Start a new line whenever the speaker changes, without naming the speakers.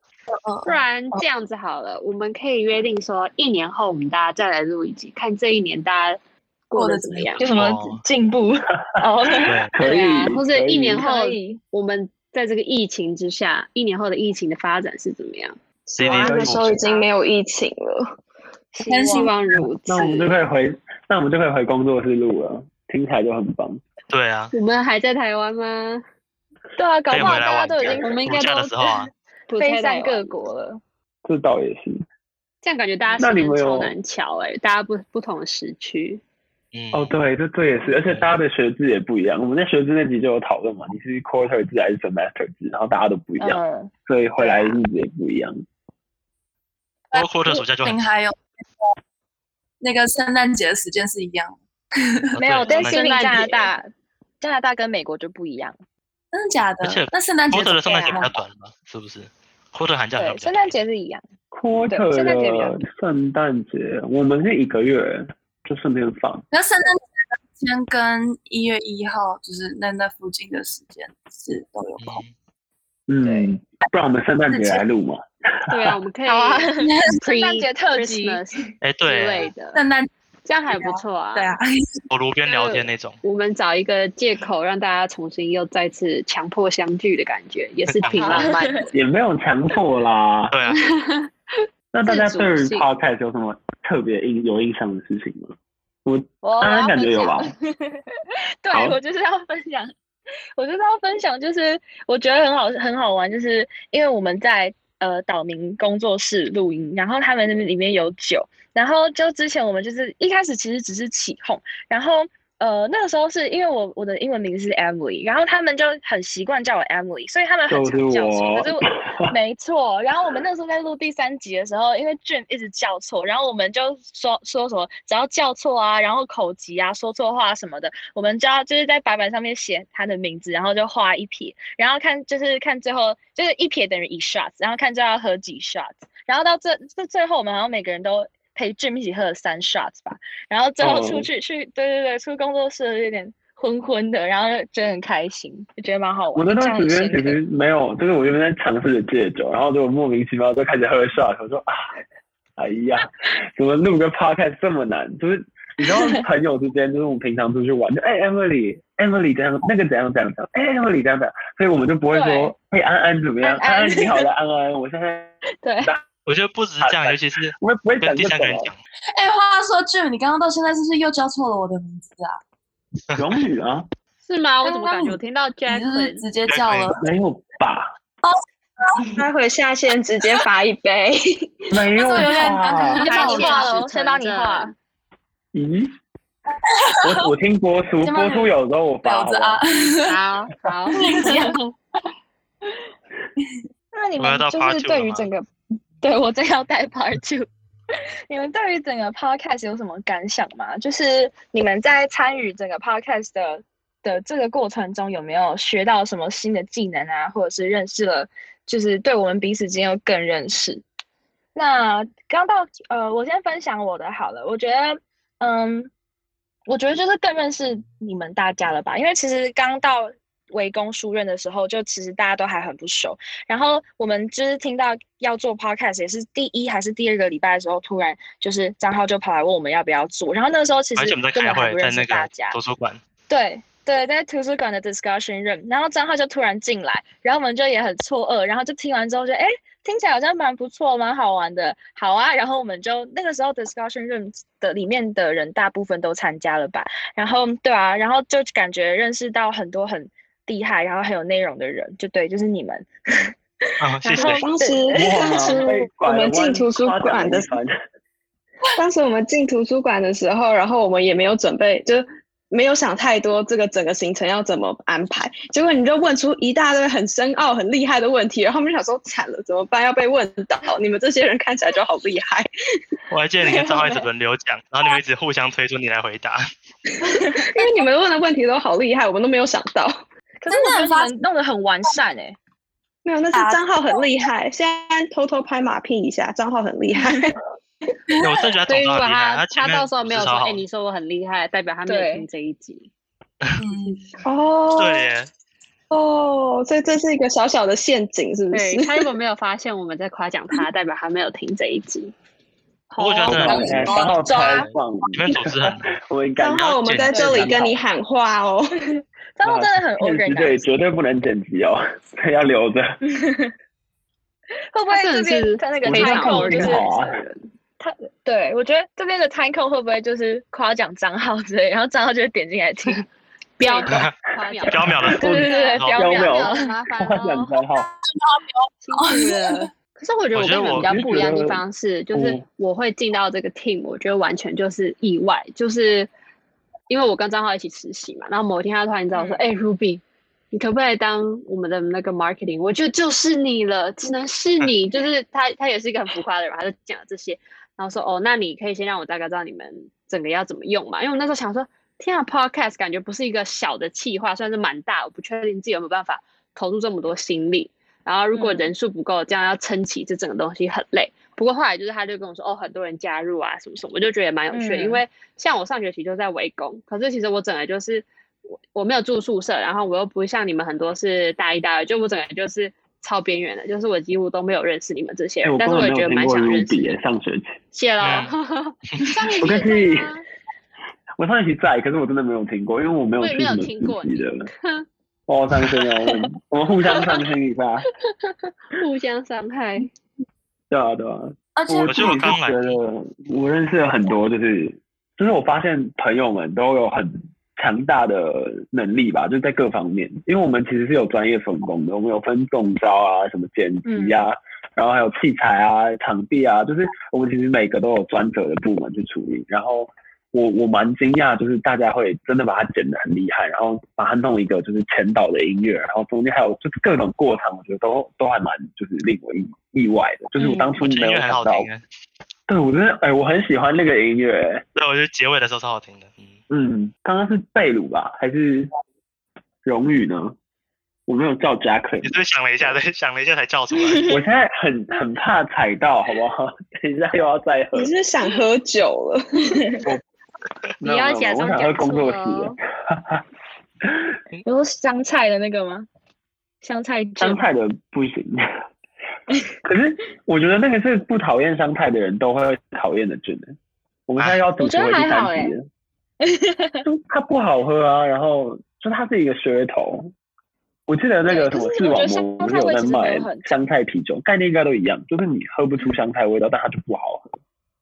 不然这样子好了，我们可以约定说，一年后我们大家再来录一集，看这一年大家过
过
得
得
怎
怎
么
么
样。
有什么
哦
进 步？哦，
对，
可以
对啊，，或者
可以
一年后
可以
我们在这个疫情之下，一年后的疫情的发展是怎么样？
第零
那时候已
集
经没有疫情了，
希
真希
望
望如此
那。我们就可以回，那我们就可以回工作室录了，听起来就很棒。
对啊，
我们还在台湾吗？
对啊，搞
可以
不好
回来
大家
玩
都已
一
经
下
我们应
暑
该
假的
都
时候 啊，
不
飞
太在
散
玩
各国了。
这倒也是。
这样感觉大家
那你
时间
们有
超难瞧哎、大家不不同的时区，
嗯，
哦，对，这这也是，而且大家的学制也不一样。我们在学制那集就有讨论嘛，你是 quarter 制还是 semester 制，然后大家都不一样，
嗯，
所以回来的日子也不一样。
不过 quarter 暑假就很
林还有那个圣诞节的时间是一样的，
长
没有，
哦对
但
圣
心
诞
里
圣诞
加拿
节
大，加拿大跟美国就不一样。
真的假
而且
的？那圣诞节
quarter
怎
的圣
么
诞节比
样啊
较短嘛，是不是？quarter 寒假好
啊
像
对，
比较
圣诞
短
节是一样。
quarter
圣诞节比较
的圣诞节，我们是一个月就顺便放，
那圣诞节那天跟一月一号，就是那那附近的时间是都有空。
嗯
嗯，不然我们圣诞节
那这
来录嘛。
对啊，我 们可以
好啊
圣
诞节特辑
哎，
之
对，
类的，
圣诞
这样还不错啊。
对啊，
我炉边聊天那种，
我们找一个借口让大家重新又再次强迫相聚的感觉，也是
啊
挺浪漫的。
也没有强迫啦。
对啊，
那大家对于
自主性
podcast 有什么特别印有印象的事情吗？
我
当然
要
感觉
分
有啊
享
吧
对对
好
我就是要分享，我就是要分享，就是我觉得很好很好玩，就是因为我们在呃岛民工作室录音，然后他们那边里面有酒，然后就之前我们就是一开始其实只是起哄，然后。呃，那个时候是因为我我的英文名字是 Emily，然后他们就很习惯叫我 Emily，所以他们很
就
常
是
叫
我
错。可是 我没错，然后我们那个时候在录第三集的时候，因为卷一直叫错，然后我们就说说什么只要叫错啊，然后口急啊，说错话什么的，我们就要就是在白板上面写他的名字，然后就画一撇，然后看就是看最后就是一撇等于一 shots，然后看最后要喝几 shots，然后到最这最后我们好像每个人都陪 Jim 一起喝了三 shots 吧，然后最后出
哦
去、去对对对出工作室有点昏昏的，然后就觉得很开心，就觉得蛮好玩。
我那
这样
段时
的
间
心
其
得
实没有，就是我原本在尝试着戒酒，然后就莫名其妙就开始喝 shot，我说啊，哎呀，怎么录个 podcast 这么难？就是你 知道朋友之间，就是我们平常出去玩，就哎、Emily，Emily 怎样，那个怎样怎样怎样，哎、Emily 怎样怎样，所以我们就不会说哎、安安怎么样，
安
安
安
安你好了，安安，我现 在
对，
我觉得不只是 这样，尤其是
我也不会讲
跟第
这
三个人
种
讲，
哎、话说 Jim，你刚刚到现在是不是又叫错了我的名字啊？
荣语啊，
是吗？我怎么感觉
嗯
我听到
你就是
Jackson？
直接叫了，
没有吧？
待会下线直接罚一杯。
没有啊
那时候有点
吧？
先到你画喽，先到你画。
咦？我我听播出，
这么
播出有时候我发
婊
好
子
不好
啊！
好好，
那你
我
们
们要到
就
part
是
two
对
了
于
吗
整个， 对我正要带 Part Two，你们对于整个 Podcast 有什么感想吗？就是你们在参与整个 Podcast 的的这个过程中，有没有学到什么新的技能啊，或者是认识了，就是对我们彼此之间有更认识？那刚到呃，我先分享我的好了，我觉得嗯，我觉得就是更认识你们大家了吧，因为其实刚到围攻书院的时候，就其实大家都还很不熟。然后我们就是听到要做 podcast，也是第一还是第二个礼拜的时候，突然就是张浩就跑来问我们要不要做。然后那个时候其
而
实
且我们
根
在开
本还
会
不，
在
认
那
识大
个
家，
图书馆，
对对，在图书馆的 discussion room，然后张浩就突然进来，然后我们就也很错愕，然后就听完之后就哎，诶听起来好像蛮不错，蛮好玩的，好啊。然后我们就那个时候 discussion room 的里面的人大部分都参加了吧，然后对啊，然后就感觉认识到很多很厉害，然后很有内容的人，就对，就是你们。
啊，谢
然后
谢。
当
哇
时当时我们进图书馆的，
被拐弯
当时我们进图书馆的时候，然后我们也没有准备，就没有想太多这个整个行程要怎么安排。结果你就问出一大堆很深奥、很厉害的问题，然后我们就想说惨了，怎么办？要被问倒，你们这些人看起来就好厉害。
我还记得你跟张浩一直轮流讲，然后你们一直互相推出你来回答。
因为你们问的问题都好厉害，我们都没有想到。
可是
真
我
的
觉
很
得
发
你们弄得很完善哎、
没有，那
啊
是张浩很厉害。现在偷偷拍马屁一下，张浩很厉害。
我真的觉
所
得董
以如
超
果
很厉害，
他
前
他
面
到时候没有
是
说，
超好
哎，你说我很厉害，代表他没有
对
听这一集。
嗯，
哦，
对耶，
哦，所以这是一个小小的陷阱，是不
对
是？
他如果没有发现我们在夸奖他，代表他没有听这一 集。
不过我觉得真的很
我
厉
现在
害
刚哎好开放，
你们组织很
我很感
张
觉
浩，我们在这里跟你喊话哦。
张浩真的很 organized，
对，绝对不能剪辑哦，要留着。
会不会
他
这
真的是
边他那个
我
非
觉得
time
常
他口
code
很
就是
好啊
他对我觉得这边的 time code 会不会就是夸奖张浩之类，然后张浩就会点进来听
标
对
夸奖
缥缈的
对对对对，
好
标
标
秒
秒
秒。
麻烦
夸奖
哦，
三号，
辛苦了。 可是我觉得
我
我
觉
跟
得
你们
我
比较
就
不
觉
一样的地
得
方是，就是
嗯
我会进到这个 team，我觉得完全就是意外，就是因为我跟张浩一起实习嘛，然后某一天他突然找我说：“哎、r u b y 你可不可以当我们的那个 marketing？” 我觉得就是你了，只能是你。
嗯
就是他，他也是一个很浮夸的人，他就讲了这些，然后说：“哦，那你可以先让我大概知道你们整个要怎么用嘛。”因为我那时候想说，天啊，podcast 感觉不是一个小的企划，算是蛮大，我不确定自己有没有办法投入这么多心力。然后如果
嗯
人数不够，这样要撑起这整个东西很累。不过后来就是他就跟我说，哦，很多人加入啊，什么什么，我就觉得也蛮有趣的。因
嗯
为像我上学期就在围攻，可是其实我整个就是我我没有住宿舍，然后我又不像你们很多是大一大二，就我整个就是超边缘的，就是我几乎都没有认识你们这些
哎，
人，
我
但
根
是我也
本
觉
没有听
得蛮
过
想认识
Ruby
你
耶
们。
上学期，
谢喽
嗯，
啊上面
我
也
跟
是
你我上学期在，可是我真的没有听过，因为我没有
我也
去
没有
你们
听过
自己
你
的。 哦，上升哦，我们我们互相上升一下，
互相伤害。
对啊对啊。
而且
我
我
自己
觉得我
是
刚来
觉得我认识了很多，就是就是我发现朋友们都有很强大的能力吧，就是在各方面，因为我们其实是有专业分工的，我们有分中招啊、什么剪辑啊，然后还有器材啊、场地啊，就是我们其实每个都有专责的部门去处理。然后我我蛮惊讶，就是大家会真的把它剪得很厉害，然后把它弄一个就是前导的音乐，然后中间还有就是各种过场，我觉得都都还蛮就是令我意意外的，就是我当初
嗯我觉得
没有
音乐
想
很好
到，
听啊，
对我真的哎、我很喜欢那个音乐。
对，我觉得结尾的时候超好听的，嗯，
嗯，刚刚是贝鲁吧，还是荣宇呢？我没有叫 Jacklin，
你是不是想了一下，对，想了一下才 叫出来？
我现在很很怕踩到，好不好？ 等一下又要再喝
你，是不是想喝酒了？
你
没有
要
没有
假
我
装
想
讲
喝工作
错
室
哦
的。
你说香菜的那个吗？香菜酒
香菜的不行。可是我觉得那个是不讨厌香菜的人都会讨厌的菌的。我们现在要主持
啊我觉
回
得
第
还好欸
三集了，就它不好喝啊，然后就它是一个噱头。我记得那个什
对
么
可是
视
我觉得
网膜
香
不是
菜
有
味
在
其实没有
卖
很重
香菜啤酒，概念应该都一样，就是你喝不出香菜味道，但它就不好喝，